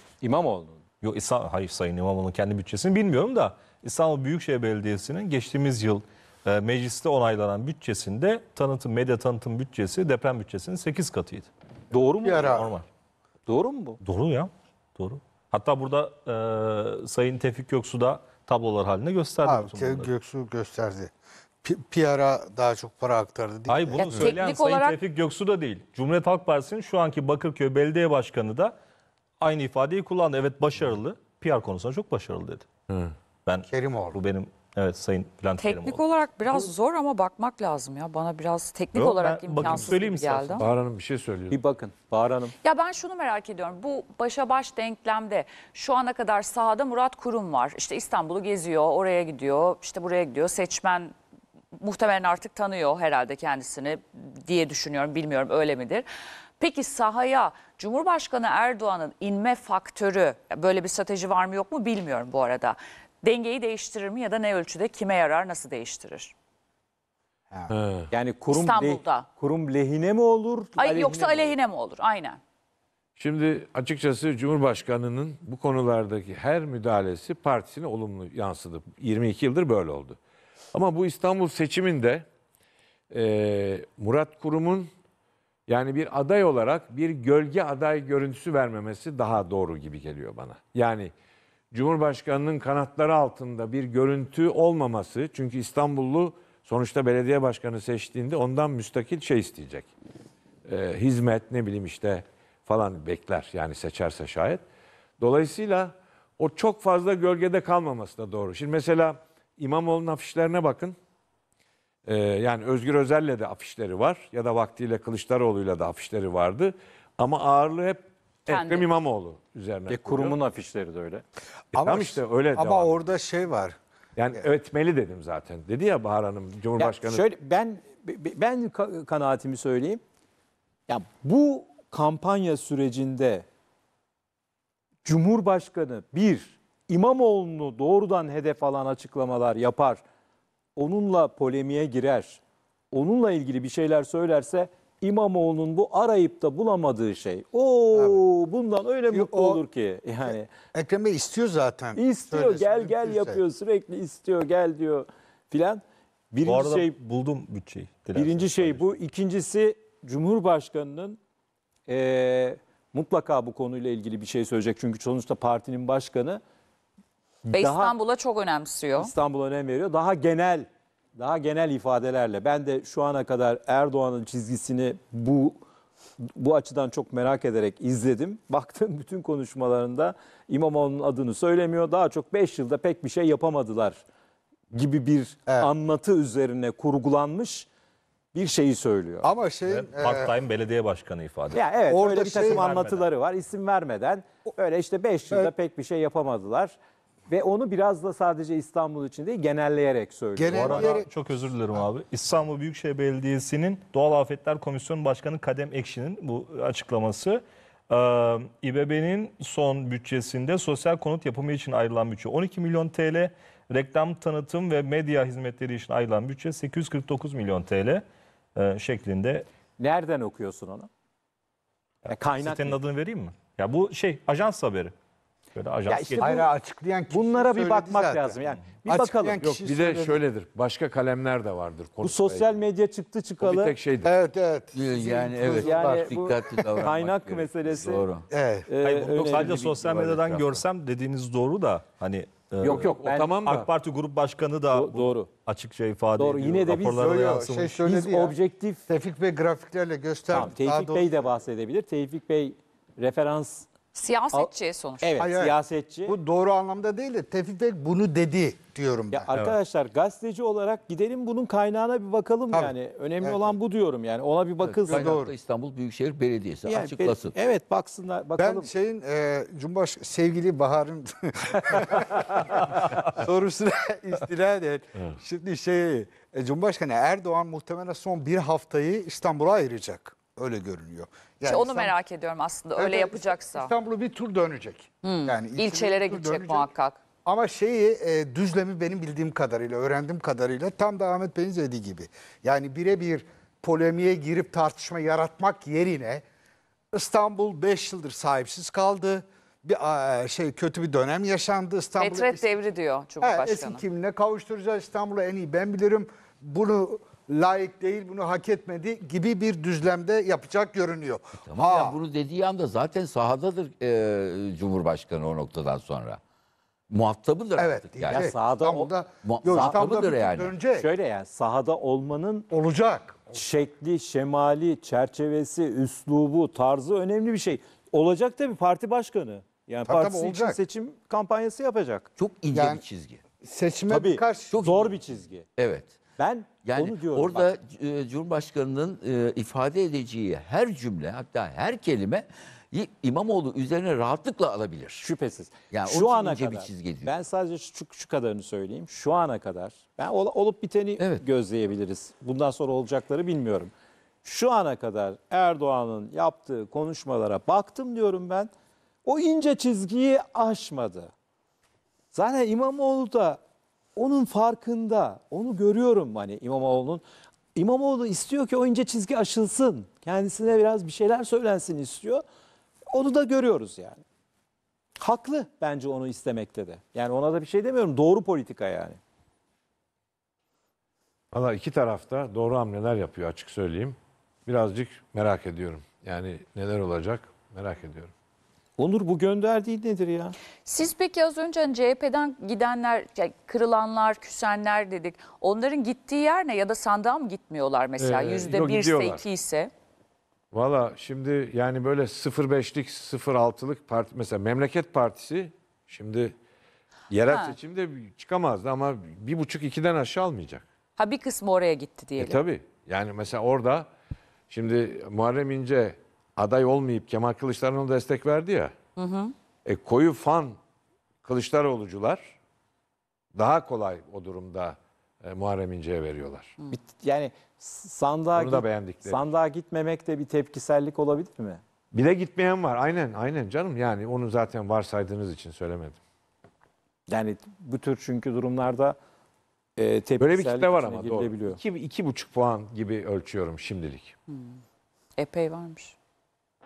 İmamoğlu'nun. Yok İstanbul, hayır Sayın İmamoğlu'nun kendi bütçesini bilmiyorum da İstanbul Büyükşehir Belediyesi'nin geçtiğimiz yıl e, mecliste onaylanan bütçesinde tanıtım medya tanıtım bütçesi deprem bütçesinin 8 katıydı. Doğru mu? Ara Normal. Doğru mu bu? Doğru ya. Doğru. Hatta burada e, Sayın Tevfik Göksu da tablolar halinde gösterdi. abi bütün bunları. Göksu gösterdi. P- PR'a daha çok para aktardı değil Hayır mi? bunu Ya söyleyen teknik Sayın olarak- Tevfik Göksu da değil. Cumhuriyet Halk Partisi'nin şu anki Bakırköy Belediye Başkanı da aynı ifadeyi kullandı. Evet başarılı. PR konusunda çok başarılı dedi. Ben Kerimoğlu. bu benim evet Sayın Bülent Teknik Kerimoğlu. olarak biraz zor ama bakmak lazım ya. Bana biraz teknik Yok, olarak ben bakayım, imkansız söyleyeyim gibi geldi. ama. Bahar Hanım bir şey söylüyor. Bir bakın Bahar Hanım. Ya ben şunu merak ediyorum. Bu başa baş denklemde şu ana kadar sahada Murat Kurum var. İşte İstanbul'u geziyor, oraya gidiyor, işte buraya gidiyor. Seçmen muhtemelen artık tanıyor herhalde kendisini diye düşünüyorum. Bilmiyorum öyle midir? Peki sahaya Cumhurbaşkanı Erdoğan'ın inme faktörü böyle bir strateji var mı yok mu bilmiyorum bu arada. Dengeyi değiştirir mi ya da ne ölçüde kime yarar nasıl değiştirir? Yani kurum, İstanbul'da. kurum lehine mi olur? Ay yoksa mi olur? aleyhine mi olur? Aynen. Şimdi açıkçası Cumhurbaşkanı'nın bu konulardaki her müdahalesi partisine olumlu yansıdı. 22 yıldır böyle oldu. Ama bu İstanbul seçiminde e, Murat Kurum'un yani bir aday olarak bir gölge aday görüntüsü vermemesi daha doğru gibi geliyor bana. Yani Cumhurbaşkanı'nın kanatları altında bir görüntü olmaması çünkü İstanbullu sonuçta belediye başkanı seçtiğinde ondan müstakil şey isteyecek e, hizmet ne bileyim işte falan bekler yani seçerse şayet. Dolayısıyla o çok fazla gölgede kalmaması da doğru. Şimdi mesela İmamoğlu'nun afişlerine bakın. Ee, yani Özgür Özel'le de afişleri var ya da vaktiyle Kılıçdaroğlu'yla da afişleri vardı. Ama ağırlığı hep Kendi. Ekrem İmamoğlu üzerine. E, kuruyor. kurumun afişleri de öyle. E, tamam işte öyle Ama devam. orada şey var. Yani ötmeli dedim zaten. Dedi ya Bahar Hanım Ya Cumhurbaşkanı. şöyle ben ben ka- kanaatimi söyleyeyim. Ya bu kampanya sürecinde Cumhurbaşkanı bir İmamoğlu'nu doğrudan hedef alan açıklamalar yapar. Onunla polemiğe girer. Onunla ilgili bir şeyler söylerse İmamoğlu'nun bu arayıp da bulamadığı şey. O bundan öyle mutlu o- olur ki yani. Ekrem Bey istiyor zaten. İstiyor Söylesin, gel gel mümkünse. yapıyor sürekli istiyor gel diyor filan. Birinci Bu arada şey buldum bütçeyi. dilerseniz Birinci şey bu. İkincisi Cumhurbaşkanı'nın eee, mutlaka bu konuyla ilgili bir şey söyleyecek. Çünkü sonuçta partinin başkanı Ve Daha- İstanbul'a çok önemsiyor. İstanbul'a önem veriyor. Daha genel daha genel ifadelerle. Ben de şu ana kadar Erdoğan'ın çizgisini bu bu açıdan çok merak ederek izledim. Baktım bütün konuşmalarında İmamoğlu'nun adını söylemiyor. Daha çok 5 yılda pek bir şey yapamadılar gibi bir Evet. anlatı üzerine kurgulanmış. bir şeyi söylüyor. Ama şeyin e, part-time belediye başkanı ifade. Ya evet Orada öyle bir takım şey- anlatıları var isim vermeden. Öyle işte 5 yılda Evet. pek bir şey yapamadılar. Ve onu biraz da sadece İstanbul için değil genelleyerek söylüyor. Genel- Bu arada çok özür dilerim abi. İstanbul Büyükşehir Belediyesi'nin Doğal Afetler Komisyonu Başkanı Kadem Ekşi'nin bu açıklaması. Ee, İBB'nin son bütçesinde sosyal konut yapımı için ayrılan bütçe 12 milyon TL, reklam tanıtım ve medya hizmetleri için ayrılan bütçe 849 milyon TL e, şeklinde. Nereden okuyorsun onu? Ya kaynak Sitenin adını vereyim mi? Ya bu şey ajans haberi. Böyle ajans Ya işte hayır açıklayan kişi Bunlara bir söyledi bakmak zaten. lazım. Yani bir Açıklayan bakalım. Yok kişi bir de söyledi. şöyledir. Başka kalemler de vardır. Bu sosyal medya çıktı O çıkalı. bir tek şeydir. Evet evet. Yani evet. Yani bu dikkatli davranmak kaynak gerekiyor. meselesi- Doğru. Evet. e, Hayır, önemli sadece bir sosyal bilgi var medyadan etrafta. görsem dediğiniz doğru da hani e, Yok yok Ben- o tamam da. AK Parti Grup Başkanı da Do- bu doğru. açıkça ifade Doğru, ediyor. yine de biz- Raporlara da Yo, yo, yansımış. şey söyledi Biz ya. objektif Tevfik Bey grafiklerle gösterdi. Tamam, Daha Tevfik doğrusu- Bey de bahsedebilir. Tevfik Bey referans Siyasetçi sonuçta. evet Hayır, hayır. siyasetçi. Bu doğru anlamda değil de Tevfik Bey bunu dedi diyorum ben. Ya arkadaşlar gazeteci olarak gidelim bunun kaynağına bir bakalım Tabii. yani. Önemli Evet. olan bu diyorum yani. Ona bir bakılsın. Kaynakta doğru. İstanbul Büyükşehir Belediyesi Yani açıklasın. bir- evet baksınlar bakalım. Ben şeyin e, Cumbaş sevgili Bahar'ın sorusuna istinaden şimdi şey e, Cumhurbaşkanı Erdoğan muhtemelen son bir haftayı İstanbul'a ayıracak. Öyle görünüyor. Yani İşte onu İstanbul- merak ediyorum aslında öyle evet, yapacaksa. İstanbul'u bir tur dönecek. Yani ilçeleri İlçelere gidecek dönecek. muhakkak. Ama şeyi e, düzlemi benim bildiğim kadarıyla, öğrendiğim kadarıyla tam da Ahmet Bey'in dediği gibi. Yani birebir polemiğe girip tartışma yaratmak yerine İstanbul 5 yıldır sahipsiz kaldı. Bir a, şey kötü bir dönem yaşandı. İstanbul'u Retret devri diyor Cumhurbaşkanı. eski kimliğine kavuşturacağız İstanbul'u en iyi ben bilirim. Bunu layık değil, bunu hak etmedi gibi bir düzlemde yapacak görünüyor. Tamam Ha, ya bunu dediği anda zaten sahadadır e, Cumhurbaşkanı o noktadan sonra. Muhatabıdır evet. artık yani. diyecek. sahada o- İstanbul'da, Mu- Yok, muhatabıdır yani. dönecek. Şöyle yani sahada olmanın Olacak. şekli, şemali, çerçevesi, üslubu, tarzı önemli bir şey. Olacak da bir parti başkanı. Yani Tabii, partisi tabii, için seçim kampanyası yapacak. Çok ince Yani- bir çizgi. Seçime Tabii birkaç çok zor bir çizgi. Evet. Ben Yani onu diyorum. orada bak. e, Cumhurbaşkanı'nın e, ifade edeceği her cümle hatta her kelime İmamoğlu üzerine rahatlıkla alabilir. Şüphesiz. Yani şu ana ince bir kadar. çizgi diyor. Ben sadece şu, şu kadarını söyleyeyim. Şu ana kadar. Ben ol- olup biteni Evet. gözleyebiliriz. Bundan sonra olacakları bilmiyorum. Şu ana kadar Erdoğan'ın yaptığı konuşmalara baktım diyorum ben. O ince çizgiyi aşmadı. Zaten İmamoğlu da onun farkında. Onu görüyorum hani İmamoğlu'nun. İmamoğlu istiyor ki o ince çizgi aşılsın. Kendisine biraz bir şeyler söylensin istiyor. Onu da görüyoruz yani. Haklı bence onu istemekte de. Yani ona da bir şey demiyorum. Doğru politika yani. Valla iki tarafta doğru hamleler yapıyor açık söyleyeyim. Birazcık merak ediyorum. Yani neler olacak merak ediyorum. Onur bu gönderdiği nedir ya? Siz peki az önce hani CHP'den gidenler, yani kırılanlar, küsenler dedik. Onların gittiği yer ne ya da sandığa mı gitmiyorlar mesela? Ee, Yüzde yok, bir ise gidiyorlar. iki ise. Valla şimdi yani böyle 0.5'lik 0.6'lık parti mesela Memleket Partisi şimdi yerel Ha. seçimde çıkamazdı ama bir buçuk ikiden aşağı almayacak. Ha bir kısmı oraya gitti E diyelim. tabi yani mesela orada şimdi Muharrem İnce aday olmayıp Kemal Kılıçdaroğlu'na destek verdi ya. E, koyu fan Kılıçdaroğlucular daha kolay o durumda e, Muharrem İnce'ye veriyorlar. Bir- Yani sandığa, da git- beğendikleri. sandığa gitmemek de bir tepkisellik olabilir mi? Bir de gitmeyen var. Aynen aynen canım yani onu zaten varsaydığınız için söylemedim. Yani bu tür çünkü durumlarda e, tepkisellik Böyle bir kitle var içine ama doğru. girilebiliyor. İki, iki buçuk puan gibi ölçüyorum şimdilik. Epey varmış.